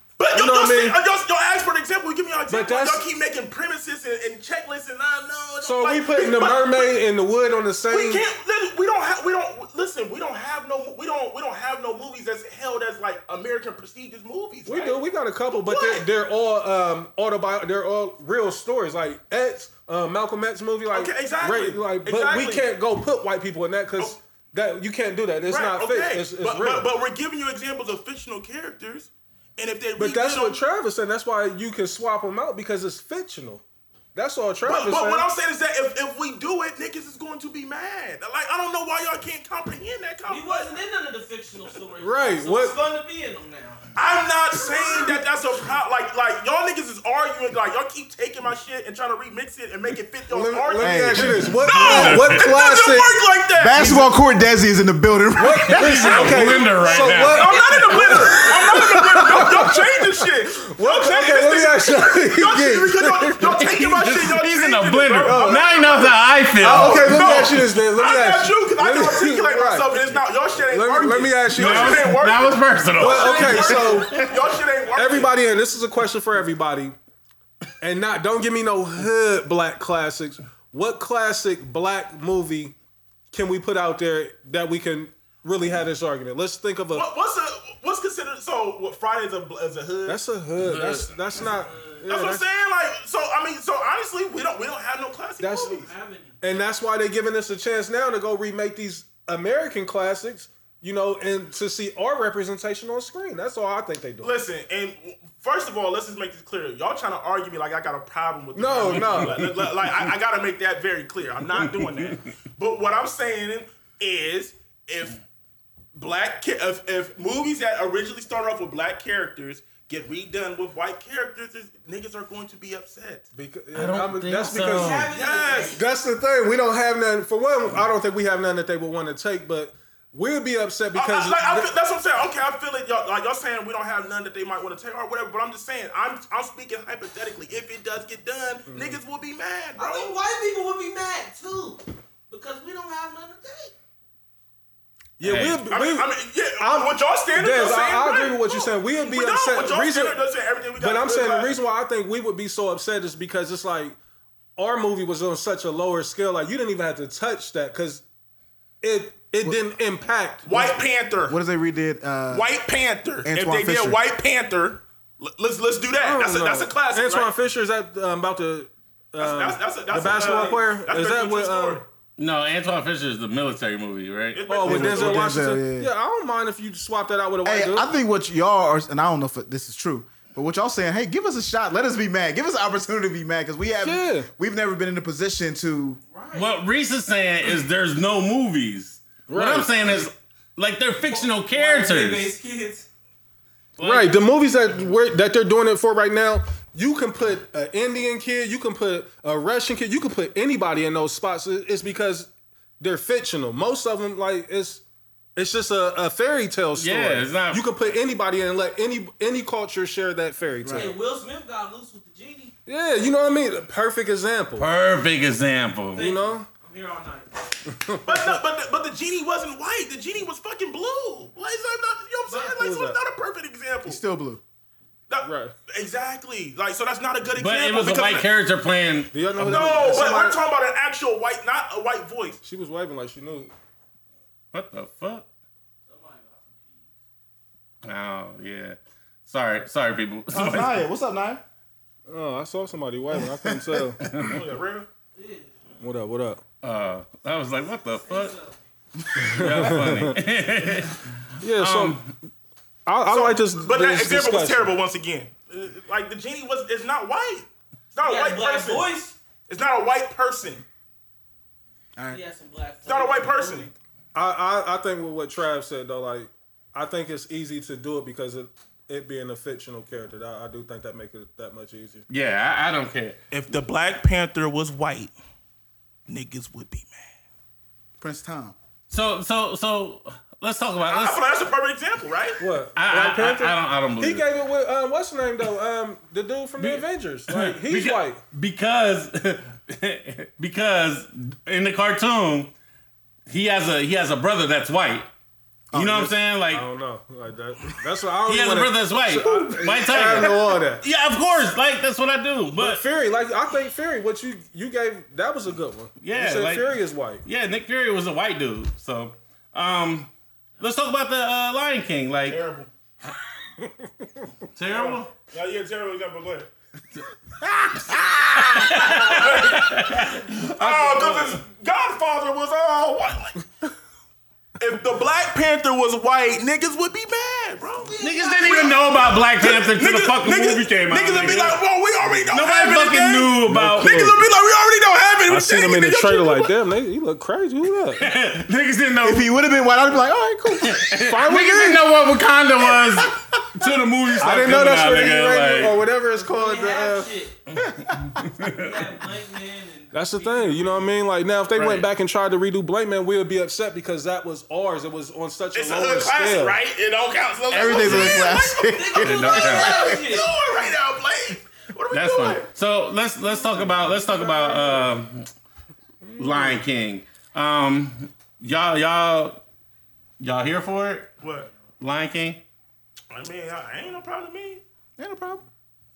But You y'all, know y'all, what I say- mean? y'all, y'all uh, ask for an example. You give me an example. that's- Y'all keep making premises and, and checklists and uh, I know. So are we putting the mermaid and the wood on the We same. can't. li- We don't have. We don't listen. We don't have no. We don't. We don't have no movies that's held as like American prestigious movies. We right? do. We got a couple, but they're, What? they're all um autobi. They're all real stories, like X, uh, Malcolm X movie, like Okay, exactly. Ray- like, but Exactly. we can't go put white people in that because Oh. that you can't do that. It's Right, not okay. fake. It's, it's but, real. but, but we're giving you examples of fictional characters, and if they But redid that's what them- Travis said. That's why you can swap them out because it's fictional. That's all Travis said. But, but what I'm saying is that if, if we do it, niggas is going to be mad. Like I don't know why y'all can't comprehend that. We Comp- wasn't in none of the fictional stories. Right, So what- It's fun to be in them now. I'm not saying that that's a problem. Like like y'all niggas is arguing. Like y'all keep taking my shit and trying to remix it and make it fit y'all's Let me- let me argument. Hey. ask you this. What, No! what It doesn't classic? work like that. Basketball court Desi is in the building. Right? Listen, okay. Blender right so now. what- I'm not in the blender. I'm not in the blender. Y'all, y'all changing shit. Okay, Y'all changing let me this ask shit. you Y'all, again. changing- y'all, y'all taking my shit. Y'all He's in a changing it, blender. Oh, bro. I'm Now he knows how I feel. Okay, let me No. ask you this then. Let me not ask you because I let can me- articulate right. myself. And it's not y'all shit ain't Let me- working. let me ask you Y'all this. shit ain't working. that was personal. Well, okay, so y'all shit ain't working. everybody in this is a question for everybody, and not don't give me no hood black classics. What classic black movie can we put out there that we can really have this argument? Let's think of a. What- What's a what's considered so? What Friday is a is a hood. That's a hood. That's that's not. yeah, That's what I'm that's- saying. Like, so I mean, so honestly, we don't we don't have no classic That's- movies. I haven't. and that's why they're giving us a chance now to go remake these American classics, you know, and to see our representation on screen. That's all I think they do. Listen, and first of all, let's just make this clear. Y'all trying to argue me like I got a problem with the No, no. Like, like- like, I, I got to make that very clear. I'm not doing that. But what I'm saying is, if black ca- if, if movies that originally started off with black characters get redone with white characters, is- niggas are going to be upset. Because, don't think that's so. because Haven't Yes. That's the thing. We don't have nothing. For one, I don't think we have nothing that they would want to take. But We'll be upset I- because I- like, I feel- that's what I'm saying. Okay, I feel it. Y'all, like y'all saying we don't have none that they might want to take or whatever. But I'm just saying, I'm I'm speaking hypothetically. If it does get done, Mm-hmm. niggas will be mad, I bro. think white people would be mad too because we don't have nothing to take. yeah, we'll be, I mean, I mean, yeah. I'm- what y'all standards? Des, y'all I- saying, I right. agree with what you're saying. We'll be we don't. upset. What y'all Reason- standards? Y'all saying everything we got. But I'm good saying the class. reason why I think we would be so upset is because it's like our movie was on such a lower scale. Like you didn't even have to touch that because it it didn't impact. White Panther. What if they redid? Uh, White Panther. if Antoine they Fisher. did White Panther, l- let's let's do I that. don't That's a, know. that's a classic. Antoine right? Fisher is that um, about the um, That's, that's a, that's the a, basketball uh, player? that's Is that basically what? true story. Um, No, Antoine Fisher is the military movie, right? It's oh, with Denzel basically Denzel Denzel, Washington. yeah. yeah. I don't mind if you swap that out with a white hey, dude. I think what y'all are, and I don't know if this is true, but what y'all saying, hey, give us a shot. Let us be mad. Give us an opportunity to be mad because we have Yeah. we've never been in a position to. What Reese is saying is there's no movies. What I'm saying is like they're fictional characters. Based kids. right, the movies that we're, that they're doing it for right now. You can put an Indian kid, you can put a Russian kid, you can put anybody in those spots. It- It's because they're fictional. Most of them, like it's it's just a, a fairy tale story. Yeah, it's not- You can put anybody in and let any any culture share that fairy tale. Hey, Will Smith got loose with the genie. Yeah, you know what I mean. A perfect example. Perfect example. You know, I'm here all night. But the, but the, but the genie wasn't white. The genie was fucking blue. Like, so I'm not, you know what I'm saying? Like, so it's not a perfect example. Still blue. That- Right. Exactly. Like, so that's not a good example. But it was a because- white character playing. do y'all know? who that No, is? but Somebody- I'm talking about an actual white, not a white voice. she was waving like she knew. What the fuck? Oh yeah. Sorry, sorry, people. Somebody- Naya, what's up, Naya? Oh, I saw somebody waving. I couldn't tell. Real? What up? What up? Uh, I was like, what the fuck? that was funny. Yeah, so I, I like this. But that this example was discussion. terrible once again. Uh, Like, the genie was, it's not white. It's not a He had white a black person. voice. It's not a white person. It's He had some black. It's not a white person. I, I I think with what Trav said though, like I think it's easy to do it because it it being a fictional character. I, I do think that makes it that much easier. yeah, I, I don't care. If the Black Panther was white, niggas would be mad. Prince Tom. So, so, so, let's talk about. I Let's, feel like that's a perfect example, right? What? I, I, Black I, Panther? I don't. I don't believe he it. gave it with um, what's the name though? Um, the dude from the Avengers. Like he's Beca- white. because because in the cartoon he has a he has a brother that's white. Oh, You know what I'm saying? Like I don't know. Like that. That's what I don't. he has a wanna- brother that's white. White I don't know tiger. all that. Yeah, of course. Like that's what I do. But Fury, like I think Fury, what you you gave that was a good one. Yeah, you said like- Fury is white. yeah, Nick Fury was a white dude. So um, let's talk about the uh, Lion King. Like Terrible. terrible. Yeah, yeah, terrible example. Go ahead. oh, because his Godfather was all white. If the Black Panther was white, niggas would be mad, bro. Niggas didn't even know about Black Panther until the fucking movie came out. Niggas would be nigga. like, "Whoa, we already don't nobody have it." fucking again." knew about. Niggas would be like, "We already don't have it." I seen him in the trailer like, damn, they, you look crazy. Who that? niggas didn't know. If he would have been white, I'd be like, all right, cool. Niggas didn't know what Wakanda was till the movie started I didn't know that's out, what nigga. Uranger Like, or whatever it's called. They the, have uh, shit. They have blank men and. That's the thing, you know what I mean? Like now, if they Right. went back and tried to redo Blake Man, we'd be upset because that was ours. It was on such It's a a lower hood scale. classic, right? It all counts. That's what I'm Everything's saying. a classic. They gonna do know like that. that shit. What are we doing right now, Blake? What are we that's doing? funny. So let's let's talk about let's talk about um, Lion King. Um, y'all y'all y'all here for it? What? Lion King I mean, I ain't no problem to me. Ain't no problem.